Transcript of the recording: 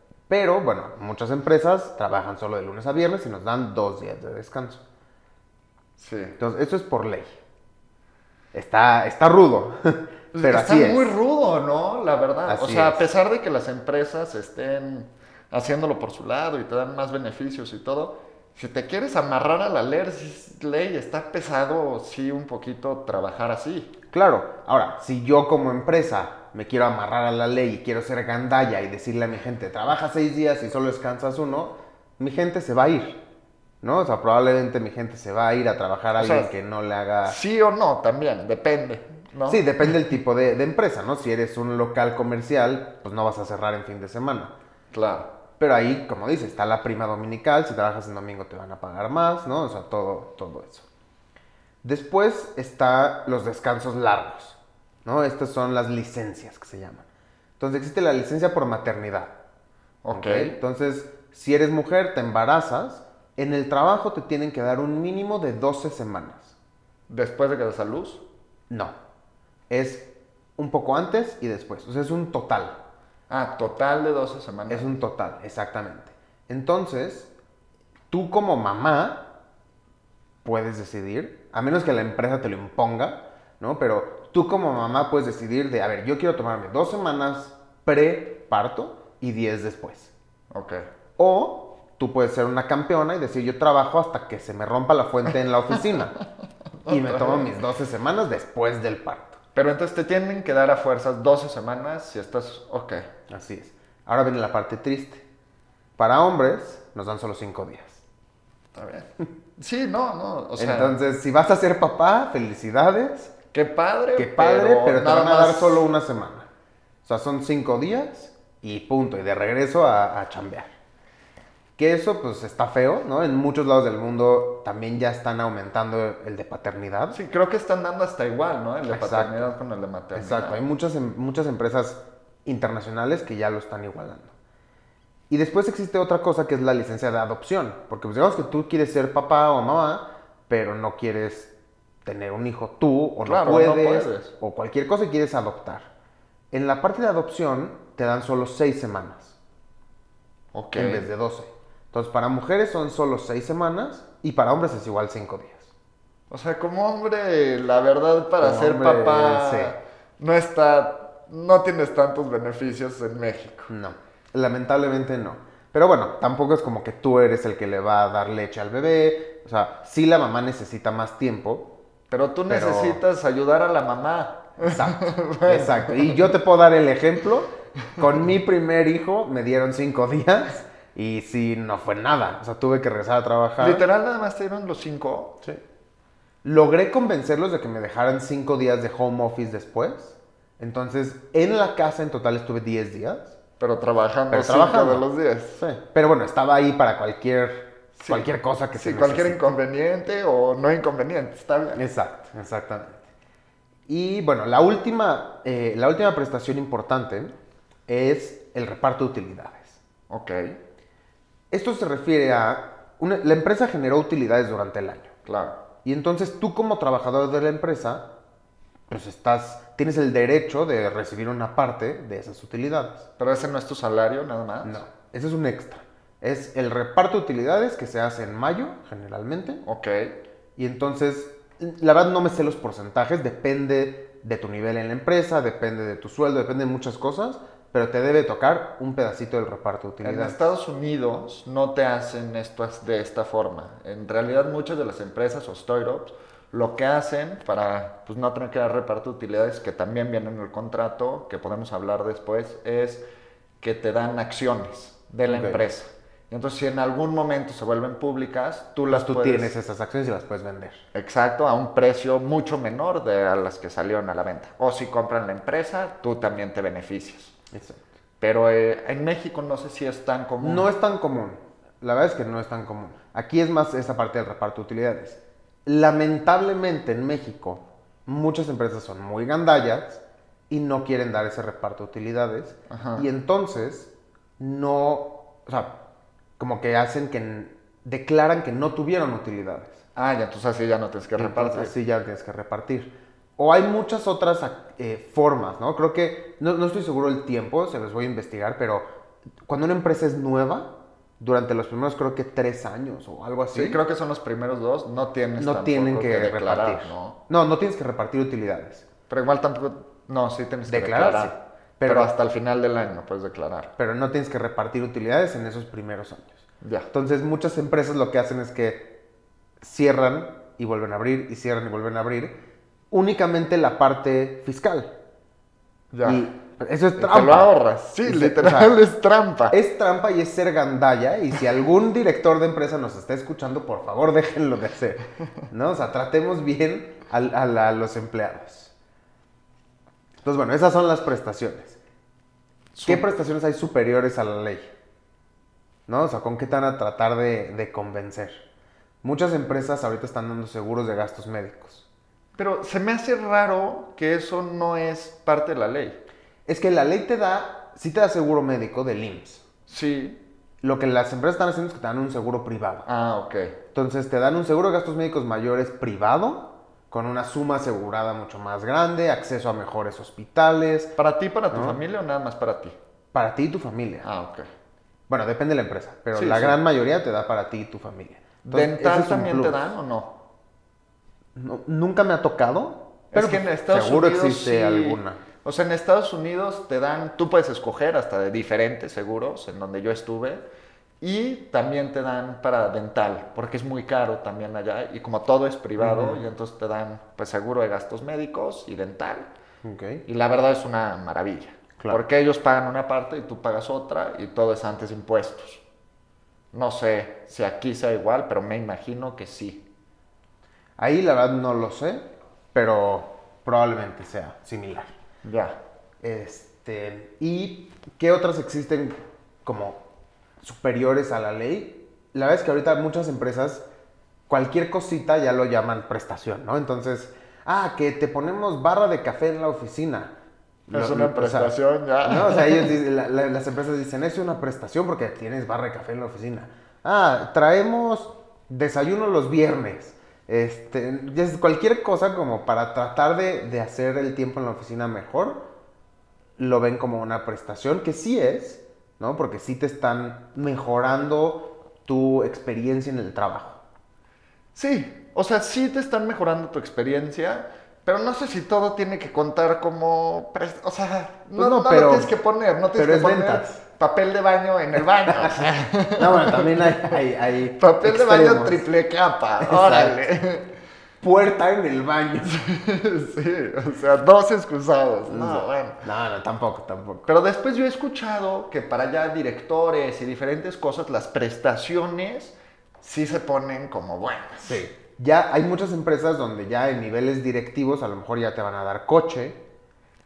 Pero, bueno, muchas empresas trabajan solo de lunes a viernes y nos dan dos días de descanso. Sí. Entonces, eso es por ley. Está, está rudo, pero Está así es. muy rudo, ¿no? La verdad. o sea, es. a pesar de que las empresas estén haciéndolo por su lado y te dan más beneficios y todo, si te quieres amarrar a la ley, está pesado, sí, un poquito trabajar así. Claro, ahora, si yo como empresa me quiero amarrar a la ley y quiero ser gandalla y decirle a mi gente, trabaja seis días y solo descansas uno, mi gente se va a ir, ¿no? O sea, probablemente mi gente se va a ir a trabajar a O sea, alguien que no le haga... Sí o no, también, depende, ¿no? Sí, depende del tipo de, de empresa, ¿no? Si eres un local comercial, pues no vas a cerrar en fin de semana. Claro. Pero ahí, como dices, está la prima dominical, si trabajas en domingo te van a pagar más, ¿no? O sea, todo, todo eso. Después está los descansos largos, ¿no? Estas son las licencias que se llaman. Entonces existe la licencia por maternidad. Ok. Entonces, si eres mujer, te embarazas, en el trabajo te tienen que dar un mínimo de 12 semanas. Después de que des a luz. No, es un poco antes y después. O sea, es un total. Ah, total de 12 semanas. Es un total, exactamente. Entonces, tú como mamá puedes decidir, a menos que la empresa te lo imponga, ¿no? Pero tú como mamá puedes decidir de, a ver, yo quiero tomarme dos semanas pre-parto y diez después. Ok. O tú puedes ser una campeona y decir, yo trabajo hasta que se me rompa la fuente en la oficina. y me tomo mis 12 semanas después del parto. Pero entonces te tienen que dar a fuerzas 12 semanas si estás... Ok. Así es. Ahora viene la parte triste. Para hombres nos dan solo 5 días. Está bien. Sí, no, no. O sea, Entonces, si vas a ser papá, felicidades. qué padre. Qué padre, pero, te nada van a dar más- solo una semana. O sea, son 5 días y punto. Y de regreso a, a chambear. Que eso, pues, está feo, ¿no? En muchos lados del mundo también ya están aumentando el de paternidad. Sí, creo que están dando hasta igual, ¿no? El de Exacto. paternidad con el de maternidad. Exacto, hay muchas, em- muchas empresas internacionales que ya lo están igualando. Y después existe otra cosa que es la licencia de adopción, porque pues digamos que tú quieres ser papá o mamá, pero no quieres tener un hijo tú o Claro, no, no puedes, puedes. o cualquier cosa y quieres adoptar. En la parte de adopción te dan solo seis semanas Ok. en vez de 12. Entonces para mujeres son solo seis semanas y para hombres es igual cinco días. O sea, como hombre, la verdad, para Como ser hombre, papá, sí. no está... No tienes tantos beneficios en México. No, lamentablemente no. Pero bueno, tampoco es como que tú eres el que le va a dar leche al bebé. O sea, sí la mamá necesita más tiempo. Pero tú Pero- necesitas ayudar a la mamá. Exacto, exacto. Y yo te puedo dar el ejemplo. Con mi primer hijo me dieron cinco días y sí, no fue nada. O sea, tuve que regresar a trabajar. Literal, nada más te dieron los cinco. Sí. Logré convencerlos de que me dejaran cinco días de home office después. Entonces, en la casa en total estuve 10 días. Pero trabajando Pero cinco trabajando. de los días. Sí. Pero bueno, estaba ahí para cualquier, Sí. cualquier cosa que Sí, se cualquier necesite. inconveniente o no inconveniente, está bien. Exacto, exactamente. Y bueno, la última, eh, la última prestación importante es el reparto de utilidades. Ok, Esto se refiere a... una- la empresa generó utilidades durante el año. claro. Y entonces tú como trabajador de la empresa, pues estás, tienes el derecho de recibir una parte de esas utilidades. Pero ese no es tu salario, nada más. No, ese es un extra. Es el reparto de utilidades que se hace en mayo, generalmente. Ok, Y entonces, la verdad no me sé los porcentajes, depende de tu nivel en la empresa, depende de tu sueldo, depende de muchas cosas, pero te debe tocar un pedacito del reparto de En utilidades. Estados Unidos no te hacen esto de esta forma. En realidad muchas de las empresas o startups lo que hacen para pues, no tener que dar reparto de utilidades, que también viene en el contrato, que podemos hablar después, es que te dan acciones de la empresa. Y entonces si en algún momento se vuelven públicas, tú las Tú puedes... tienes esas acciones y las puedes vender. Exacto, a un precio mucho menor de a las que salieron a la venta. O si compran la empresa, tú también te beneficias. Exacto. Pero eh, en México no sé si es tan común. No es tan común. La verdad es que no es tan común. Aquí es más esa parte del reparto de utilidades. Lamentablemente en México muchas empresas son muy gandallas y no quieren dar ese reparto de utilidades. Ajá. Y entonces no, o sea, como que hacen que declaran que no tuvieron utilidades. Ah, ya, entonces así ya no tienes que repartir. Entonces sí ya tienes que repartir. O hay muchas otras eh, formas, ¿no? Creo que, no, no estoy seguro del tiempo, se los voy a investigar, pero cuando una empresa es nueva, durante los primeros creo que tres años o algo así, Sí, creo que son los primeros dos. No tienes no tienen que, declarar, repartir. ¿no? ¿no? no, tienes que repartir utilidades. Pero igual tampoco... No, sí tienes que Declarar, declarar. sí. Pero, Pero- hasta el final del año puedes declarar. Pero no tienes que repartir utilidades en esos primeros años. Ya. Entonces muchas empresas lo que hacen es que cierran y vuelven a abrir y cierran y vuelven a abrir únicamente la parte fiscal. Ya. Y eso es trampa. te lo ahorras. Sí, Y literal es trampa. Es trampa y es ser gandalla. Y si algún director de empresa nos está escuchando, por favor déjenlo de hacer. ¿No? O sea, tratemos bien a, los empleados. Entonces, bueno, esas son las prestaciones. ¿Qué Sup- prestaciones hay superiores a la ley? ¿No? O sea, ¿con qué te van a tratar de, de convencer? Muchas empresas ahorita están dando seguros de gastos médicos. Pero se me hace raro que eso no es parte de la ley. Es que la ley te da, sí te da seguro médico del IMSS. Sí. Lo que las empresas están haciendo es que te dan un seguro privado. Ah, ok. Entonces te dan un seguro de gastos médicos mayores privado, con una suma asegurada mucho más grande, acceso a mejores hospitales, ¿Para ti, para tu ¿No? familia o nada más para ti? para ti y tu familia. Ah, ok. Bueno, depende de la empresa, pero Sí, la sí. gran mayoría te da para ti y tu familia. Entonces, ¿Dental es también te dan o no? No, nunca me ha tocado, pero es que en pues, Estados seguro Unidos existe sí. alguna. O sea, en Estados Unidos te dan, tú puedes escoger hasta de diferentes seguros en donde yo estuve y también te dan para dental, porque es muy caro también allá y como todo es privado Ujú. y entonces te dan pues seguro de gastos médicos y dental Ok. y la verdad es una maravilla, Claro. porque ellos pagan una parte y tú pagas otra y todo es antes impuestos. No sé si aquí sea igual, pero me imagino que sí. Ahí la verdad no lo sé, pero probablemente sea similar. Ya. Este, ¿Y qué otras existen como superiores a la ley? La verdad es que ahorita muchas empresas, cualquier cosita ya lo llaman prestación, ¿no? Entonces, ah, que te ponemos barra de café en la oficina. Es Lo- una o sea, prestación ya. ¿no? O sea, ellos dicen- la- la- las empresas dicen, es una prestación porque tienes barra de café en la oficina. Ah, traemos desayuno los viernes. Este, cualquier cosa como para tratar de, de hacer el tiempo en la oficina mejor, lo ven como una prestación, que sí es, ¿no? Porque sí te están mejorando tu experiencia en el trabajo. Sí, o sea, sí te están mejorando tu experiencia, pero no sé si todo tiene que contar como... O sea, no, Pues no, no lo pero- tienes que poner, no tienes pero que es poner ventas. Papel de baño en el baño. o sea, No, bueno, también hay... hay- hay papel de baño triple capa, Exacto. órale. puerta en el baño. sí, o sea, dos excusados. No, bueno. No, no, tampoco, tampoco. Pero después yo he escuchado que para ya directores y diferentes cosas, las prestaciones sí se ponen como buenas. Sí. Ya hay muchas empresas donde ya en niveles directivos a lo mejor ya te van a dar coche,